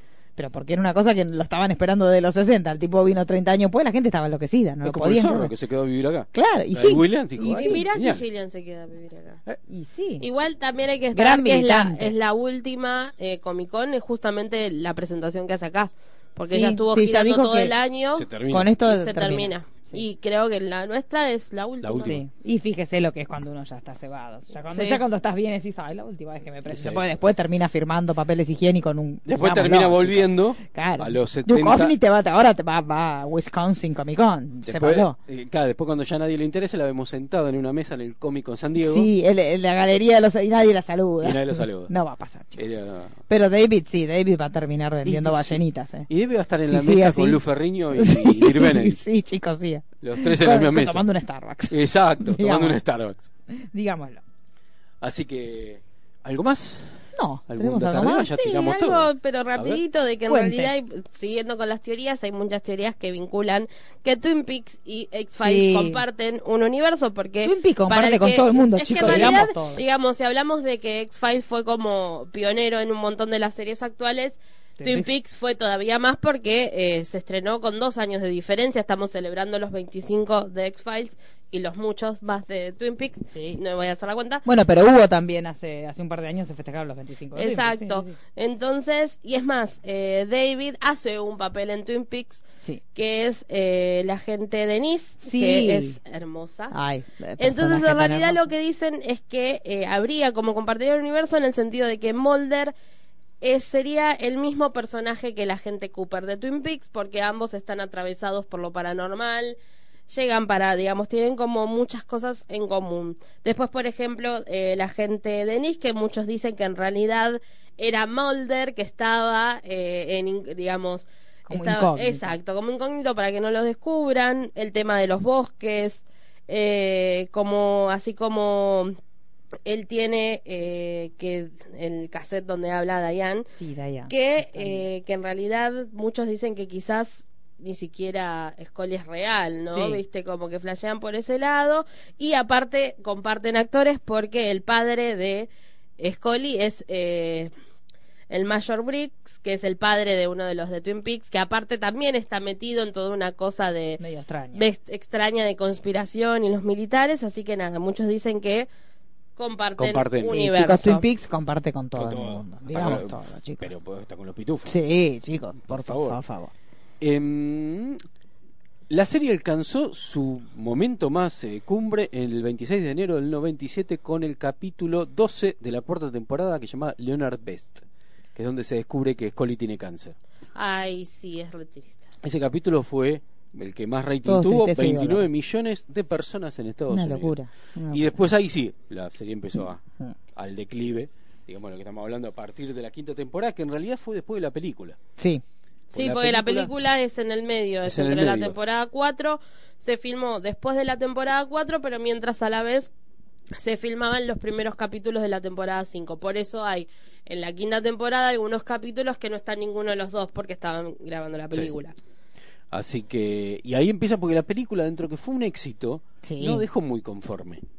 Pero porque era una cosa que lo estaban esperando desde los 60, el tipo vino 30 años después, la gente estaba enloquecida, no es lo como el podían zorro creer. que se quedó a vivir acá. Claro, y La de sí. Williams dijo, y "Ay, Y sí. mirá genial". si Gillian se queda a vivir acá. Y sí. Igual también hay que estar Gran que es la, militante. es la última eh, Comic Con, es justamente la presentación que hace acá. Porque Sí, ella estuvo sí, ya girando dijo todo que el año Se termina. Con esto y se termina. Sí. Y creo que la nuestra es la última. La última. Sí, y fíjese lo que es cuando uno ya está cebado. Ya cuando, Sí. ya cuando estás bien decís, ay, la última vez que me prendo. Sí. Después, después termina firmando papeles higiénicos en un... Después digámoslo, termina chicos. volviendo Claro. a los Duke 70. Hoffney te va, ahora te va, va a Wisconsin Comic Con. Se Después, voló. eh, claro, después cuando ya a nadie le interesa, la vemos sentada en una mesa en el cómic con San Diego. Sí, el- el- la galería de los... Y nadie la saluda. Y nadie la saluda. No va a pasar, chicos. Era- Pero David, sí, David va a terminar vendiendo Y- ballenitas, eh. Y debe estar en Sí, la sí, mesa así. con Lu Ferriño y, y Dirk Benedict. Sí, chicos, sí. Los tres en la Con- misma con- mesa. Eh. Tomando un Starbucks, Exacto, tomando Digamos. un Starbucks. digámoslo. Así que, ¿algo más? No, ¿Algún tenemos dato algo arriba? más. Ya sí, tiramos algo, todo. A pero ver. rapidito, de que en Cuente. realidad, hay- siguiendo con las teorías, hay muchas teorías que vinculan que Twin Peaks y X-Files Sí. comparten un universo, porque... Twin Peaks comparte para el con todo el mundo, es chicos, que en digamos realidad, todo. digamos, si hablamos de que X-Files fue como pionero en un montón de las series actuales, Twin Twin Peaks. Peaks fue todavía más porque eh, se estrenó con dos años de diferencia, estamos celebrando los 25 de X-Files y los muchos más de Twin Peaks, Sí. no voy a hacer la cuenta, Bueno, pero hubo también hace, hace un par de años se festejaron los 25 de Twin Peaks, pues sí, Exacto. sí, sí. Entonces, y es más, eh, David hace un papel en Twin Peaks Sí. que es eh, la gente Denise, Sí. que es hermosa. Ay, eh, Entonces, en realidad lo que dicen es que eh, habría como compartir el universo en el sentido de que Mulder eh, sería el mismo personaje que la gente Cooper de Twin Peaks, porque ambos están atravesados por lo paranormal, llegan para, digamos, tienen como muchas cosas en común. Después, por ejemplo, eh, la gente Denise, que muchos dicen que en realidad era Mulder, que estaba eh, en, in- digamos, Como estaba- incógnito. exacto, como incógnito para que no los descubran, el tema de los bosques, eh, como así como él tiene eh, que el cassette donde habla Diane Sí, Daya. que, eh, que en realidad muchos dicen que quizás ni siquiera Scully es real, ¿no? Sí. Viste, como que flashean por ese lado. Y aparte comparten actores porque el padre de Scully es eh, el Mayor Briggs, que es el padre de uno de los de Twin Peaks, que aparte también está metido en toda una cosa de Medio extraño. de- extraña de conspiración y los militares. Así que nada, muchos dicen que comparten, Comparten. Sí, universo. Chicos, Twin Peaks comparte con todo, Con todo. el mundo. Hasta Digamos con- todo, chicos. Pero puedo estar con los pitufos. Sí, chicos, por Por favor. favor. Por favor. Em, la serie alcanzó su momento más eh, cumbre el 26 de enero del 97 con el capítulo 12 de la cuarta temporada que se llama Leonard Best, que es donde se descubre que Scully tiene cáncer. Ay, sí, es re triste. Ese capítulo fue el que más rating Todos tuvo, tristeza y 29 dolor. millones de personas en Estados Una Unidos. locura, una Y locura. después ahí sí, la serie empezó a- Ujú. al declive, digamos lo que estamos hablando a partir de la quinta temporada, que en realidad fue después de la película. Sí. Sí, porque la película es en el medio, Es es, en el entre la medio. temporada 4, se filmó después de la temporada 4, pero mientras a la vez se filmaban los primeros capítulos de la temporada 5. Por eso hay en la quinta temporada algunos capítulos que no están ninguno de los dos porque estaban grabando la Sí. película. Así que, y ahí empieza porque la película, dentro que fue un éxito, Sí. no dejó muy conforme.